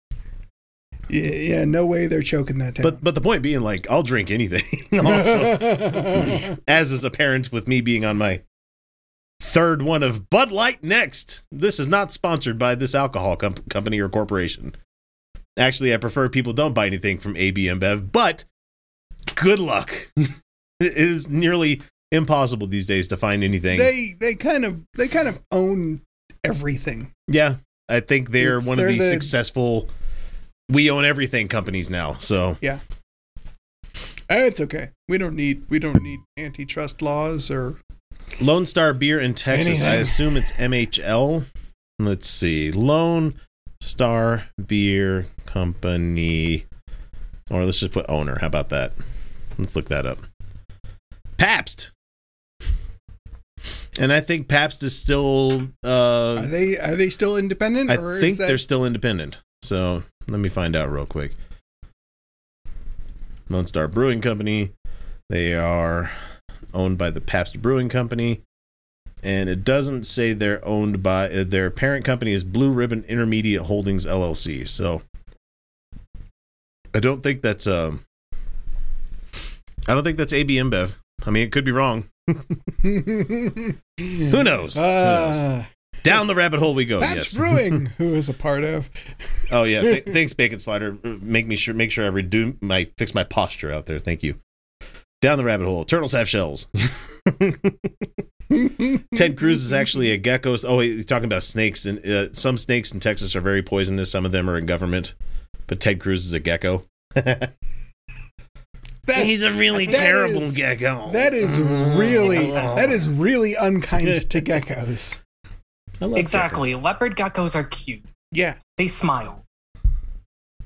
yeah, yeah no way they're choking that down. But but the point being, like, I'll drink anything. also, as is apparent with me being on my third one of Bud Light next. This is not sponsored by this alcohol com- company or corporation. Actually, I prefer people don't buy anything from AB InBev, but good luck. it is nearly impossible these days to find anything. they they kind of they kind of own everything. yeah, I think they're It's- one they're of the, the- successful. We own everything companies now, so yeah, It's okay. We don't need we don't need antitrust laws or Lone Star Beer in Texas. I assume it's MHL. Let's see. Lone Star Beer Company. Or let's just put owner. How about that? Let's look that up. Pabst. And I think Pabst is still uh Are they are they still independent? I or is think that- they're still independent. So let me find out real quick. Lone Star Brewing Company. They are owned by the Pabst Brewing Company. And it doesn't say they're owned by uh, their parent company is Blue Ribbon Intermediate Holdings LLC. So I don't think that's um I don't think that's AB InBev. I mean, it could be wrong. Who knows? Who knows? Down the rabbit hole we go. That's yes. Brewing, who is a part of. Oh yeah, Th- thanks, Bacon Slider. Make me sure, make sure I redo my fix my posture out there. Thank you. Down the rabbit hole. Turtles have shells. Ted Cruz is actually a gecko. Oh, he's talking about snakes, and uh, some snakes in Texas are very poisonous. Some of them are in government, but Ted Cruz is a gecko. That- he's a really terrible is- gecko. That is really that is really unkind to geckos. I love Exactly. Leopard geckos are cute. Yeah. They smile.